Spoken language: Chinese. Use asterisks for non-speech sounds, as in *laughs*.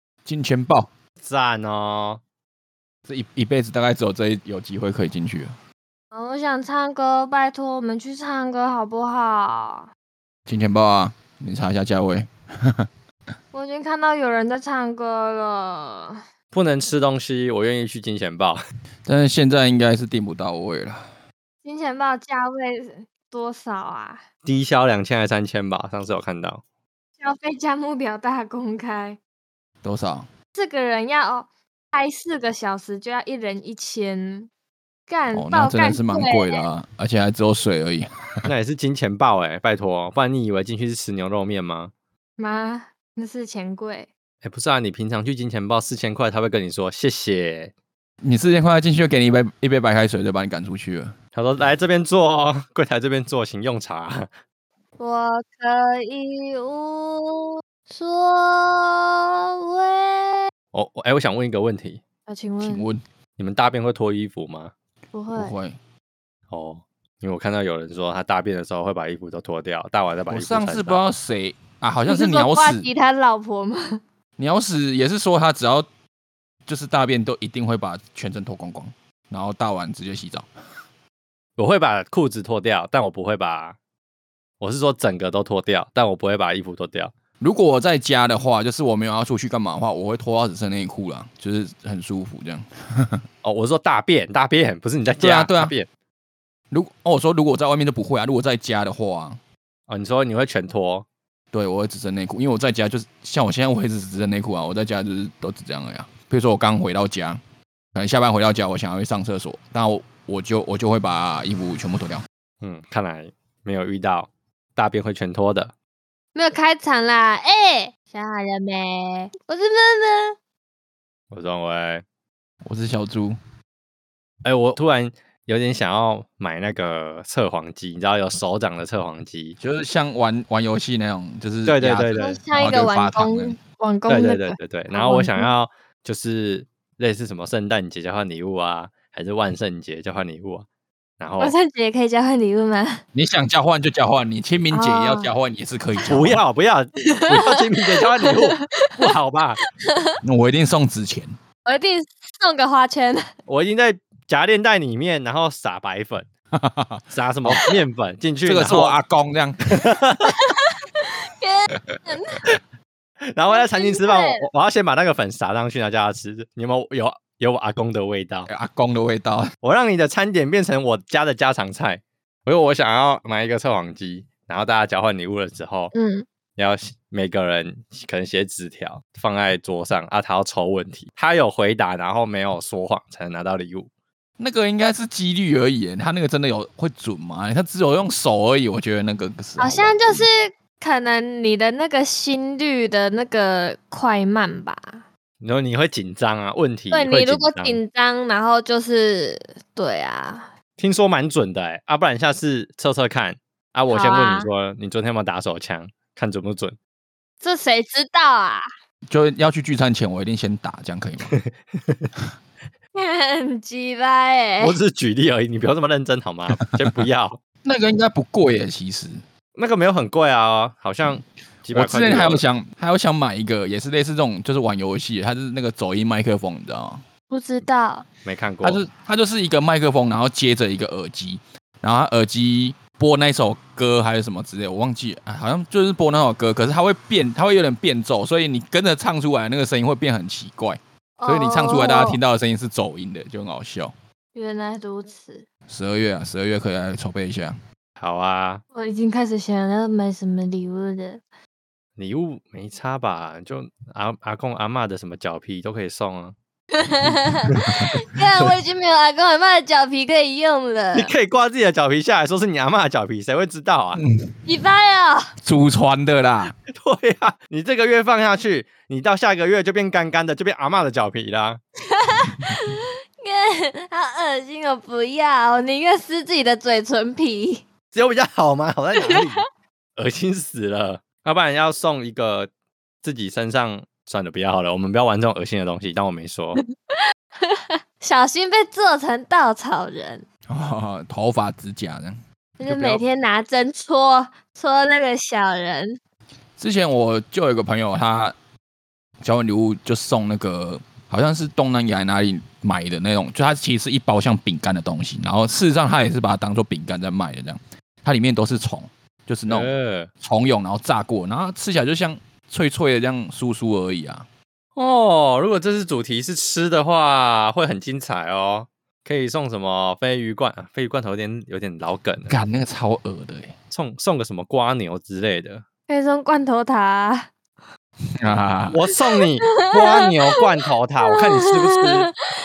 金钱豹，赞哦！这一一辈子大概只有这一有机会可以进去了。啊我想唱歌，拜托我们去唱歌好不好？金钱豹啊，你查一下价位。我已经看到有人在唱歌了。不能吃东西，我愿意去金钱豹。但是现在应该是订不到位了，金钱豹价位多少啊？低消两千还三千吧，上次有看 *laughs* 到。消费价目表大公开，多少？这个人要拍四个小时就要一人一千，干哦，那爆真的干是蛮贵贵的啊，而且还只有水而已。那也是金钱豹哎、拜托，不然你以为进去是吃牛肉面吗？吗？那是钱柜。哎、不是啊，你平常去金钱豹四千块，他会跟你说谢谢。你四千块进去，就给你一杯一杯白开水，就把你赶出去了。他说来这边坐哦，柜台这边坐，请用茶。我可以无所谓。哦，哎、我想问一个问题，啊，请请问问你们大便会脱衣服吗？不不会？会？哦，因为我看到有人说他大便的时候会把衣服都脱掉，大晚再把衣我服穿上上。次不知道谁啊，好像你是说鸟挂屎吉他老婆吗？鸟屎也是说他只要就是大便都一定会把全身脱光光，然后大完直接洗澡。我会把裤子脱掉，但我不会把，我是说整个都脱掉，但我不会把衣服脱掉。如果我在家的话，就是我没有要出去干嘛的话，我会脱到只剩内裤啦，就是很舒服这样。哦，我是说大便，大便不是你在家对啊对啊大便如果哦，我说如果我在外面就不会啊，如果在家的话、哦，你说你会全脱，对我会只剩内裤，因为我在家就是像我现在我也是只剩内裤啊，我在家就是都只这样而已、啊。比如说我刚回到家，可能下班回到家，我想要去上厕所，那我我就我就会把衣服全部脱掉。嗯，看来没有遇到大便会全脱的。没有开场啦，哎、想好了没？我是妹妹。我认为，我是小猪，哎，我突然有点想要买那个测谎机，你知道有手掌的测谎机，就是像玩玩游戏那种，就是对对压着对对就对像一然个后就发网糖了工，网工对那对个对对对。好然后我玩想吗要就是类似什么圣诞节交换礼物啊，还是万圣节交换礼物啊，然后哦万圣节可以交换礼物吗？你想交换就交换，你清明节也要哦交换也是可以交换。啊不 *laughs* 要不要不要清明节交换礼物，不好吧？ *laughs* 那我一定送纸钱。 *laughs* 我一定送个花圈。我已经在夹链袋里面，然后撒 *laughs* 白粉，撒什么面粉进去，这个啊然是我后阿公这样， *laughs* 然后在餐厅吃饭，真的我我要先把那个粉撒上去，然后叫他吃。你有没有有有我阿公的味 *laughs* 道？阿公的味道。我让你的餐点变成我家的家常菜。所以我想要买一个测谎机，然后大家交换礼物的时候，嗯，要写每个人可能写纸条放在桌上啊，他要抽问题，他有回答，然后没有说谎才能拿到礼物。那个应该是几率而已，他那个真的有会准吗？他只有用手而已，我觉得那个是好像就是可能你的那个心率的那个快慢吧。你说你会紧张啊？问嗯题对会你如果张紧张，然后就是对啊，听说蛮准的哎、啊，不然下次测测看啊。我先好问啊你说，你昨天有没有打手枪？看准不准？这谁知道啊？ *laughs* 就要去聚餐前，我一定先打，这样可以吗？ *laughs* 很鸡巴哎我！只是举例而已，你不要这么认真好吗？先不要，那个应该不贵耶，其实。那个没有很贵啊，好像 *laughs* 几百我块之就了。前还有想，还有想买一个，也是类似这种，就是玩游戏，它是那个走音麦克风，你知道吗？不知道，没看它过，啊就是它就是一个麦克风，然后接着一个耳机，然后它耳机播那首歌还是什么之类，我忘记了、啊，好像就是播那首歌，可是它会变，它会有点变奏，所以你跟着唱出来那个声音会变很奇怪，哦所以你唱出来大家听到。到的声音是走音的，就很好笑。原来如此，十二月啊，十二月可以来筹备一下。好啊，我已经开始想要买什么礼物了。礼物没差吧？就阿阿公阿嬷的什么脚皮都可以送啊，看，我已经没有阿公阿妈的脚皮可以用了你，可以挂自己的脚皮下来，说是你阿嬷的脚皮，谁会知道啊？嗯你发呀！祖传的啦， *laughs* 对呀、啊，你这个月放下去，你到下个月就变干干的，就变阿嬷的脚皮啦。看，好恶心哦！不要，我宁愿撕自己的嘴唇皮。只有比较好吗？ *laughs* 好在哪里？恶心死了！要不然要送一个自己身上，算了，不要好了，我们不要玩这种恶心的东西。当我没 *laughs* 说，小心被做成稻草人，哦、头发指甲这样。就就是不要每天拿针戳戳那个小人。之前我就有一个朋友，他交换礼物就送那个好像是东南亚哪里买的那种，就它其实是一包像饼干的东西，然后事实上它也是把它当做饼干在卖的这样，它里面都是虫，就是那种呃虫蛹，然后炸过，然后吃起来就像脆脆的这样酥酥而已啊。哦，如果这次主题是吃的话，会很精彩哦。可以送什么鲱鱼罐？啊鲱鱼罐头有点有点老梗了，干那个超恶的欸送送个什么瓜牛之类的。可以送罐头塔啊，啊！我送你瓜牛罐头塔，我看你吃不 *laughs* 吃？